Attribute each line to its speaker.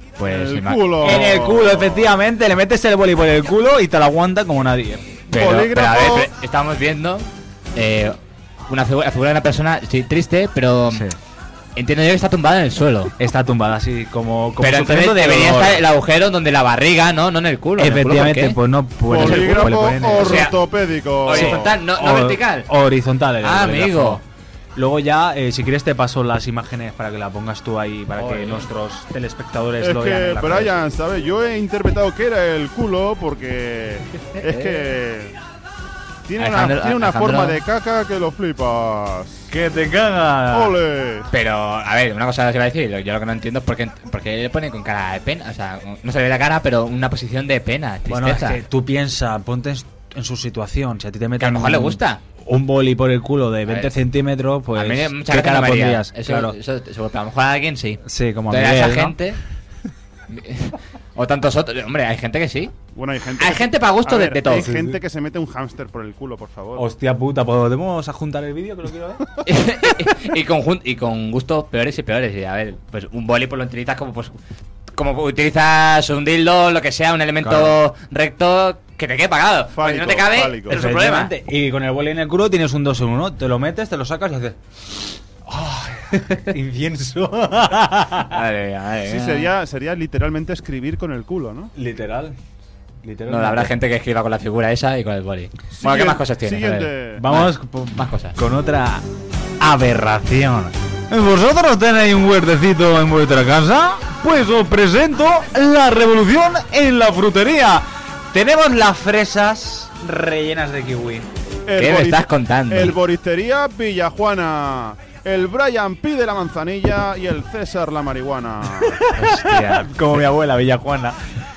Speaker 1: Pues
Speaker 2: En el
Speaker 1: ima-
Speaker 2: culo. En el culo, efectivamente. Le metes el boli por el culo y te lo aguanta como nadie.
Speaker 1: Pero, pero a ver, pero estamos viendo eh, una figu- la figura de una persona sí, triste, pero entiendo yo que está tumbada en el suelo.
Speaker 2: Está tumbada así, como, como
Speaker 1: Pero
Speaker 2: sufriendo
Speaker 1: entonces
Speaker 2: de
Speaker 1: debería
Speaker 2: dolor.
Speaker 1: estar el agujero donde la barriga, ¿no? No en el culo. ¿En el culo por
Speaker 2: Efectivamente,
Speaker 1: qué?
Speaker 2: pues no puede ser.
Speaker 1: Bolígrafo
Speaker 2: pues le ponen-
Speaker 1: o sea,
Speaker 3: Ortopédico.
Speaker 1: horizontal, no- no
Speaker 2: o-
Speaker 1: vertical.
Speaker 2: Horizontal. el
Speaker 1: Ah,
Speaker 2: bolígrafo.
Speaker 1: amigo.
Speaker 2: Luego ya, eh, si quieres te paso las imágenes para que la pongas tú ahí, para
Speaker 3: Oye.
Speaker 2: que nuestros telespectadores
Speaker 3: Es
Speaker 2: lo vean.
Speaker 3: que,
Speaker 2: en la red.
Speaker 3: Brian, ¿sabes? Yo he interpretado que era el culo porque es que tiene una,
Speaker 1: Alejandro-
Speaker 3: tiene una
Speaker 1: Alejandro.
Speaker 3: forma de caca que lo flipas.
Speaker 2: ¡Que te cagas!
Speaker 3: ¡Ole!
Speaker 1: Pero, a ver, una cosa se va a decir, yo lo que no entiendo es por qué, por qué le pone con cara de pena, o sea, no se le ve la cara, pero una posición de pena,
Speaker 2: Bueno, es
Speaker 1: tristeza.
Speaker 2: que tú piensas, ponte en en su situación, si a ti te
Speaker 1: Que a
Speaker 2: meten
Speaker 1: lo mejor le
Speaker 2: un-
Speaker 1: gusta.
Speaker 2: un boli por el culo de 20
Speaker 1: ver.
Speaker 2: centímetros, pues
Speaker 1: a mí muchas
Speaker 2: ¿qué
Speaker 1: veces
Speaker 2: cara
Speaker 1: no me haría.
Speaker 2: pondrías?
Speaker 1: Eso,
Speaker 2: Claro.
Speaker 1: eso seguro, pero a lo mejor a alguien sí.
Speaker 2: Sí, como a
Speaker 1: Pero
Speaker 2: Miguel,
Speaker 1: esa
Speaker 2: ¿no?
Speaker 1: gente. o tantos otros. Hombre, hay gente que sí.
Speaker 3: Bueno, hay gente.
Speaker 1: Hay gente para gusto
Speaker 3: A
Speaker 1: de,
Speaker 3: ver,
Speaker 1: de todo.
Speaker 3: Hay gente que se mete un hámster por el culo, por favor.
Speaker 2: Hostia puta, ¿podemos a juntar el vídeo que lo quiero ver?
Speaker 1: y, con, jun- y con gustos peores y peores. Y a ver, pues un boli pues lo utilizas como pues como utilizas un dildo, lo que sea, un elemento
Speaker 2: Claro.
Speaker 1: recto que te quede pagado. Pues si no te cabe, pero es un problema.
Speaker 2: Efectivamente. Y con el boli en el culo tienes un 2 en 1. Te lo metes, te lo sacas y haces. ¡Ay! Incienso.
Speaker 1: eh.
Speaker 3: Sí, sería, sería literalmente escribir con el culo, ¿no?
Speaker 2: Literal. Literal.
Speaker 1: No, habrá gente que escriba con la figura esa y con el boli. bueno, ¿qué
Speaker 2: Siguiente-
Speaker 1: más cosas tienes? A ver.
Speaker 2: siguiente. Vamos
Speaker 1: Más- más cosas.
Speaker 2: Con otra aberración. ¿Vosotros tenéis un huertecito en vuestra casa? Pues os presento la revolución en la frutería. Tenemos las fresas rellenas de kiwi.
Speaker 3: El Boris-
Speaker 1: contando?
Speaker 3: El Boristería Villajuana. El Brian pide la manzanilla y el César la marihuana.
Speaker 2: Como mi abuela, Villajuana.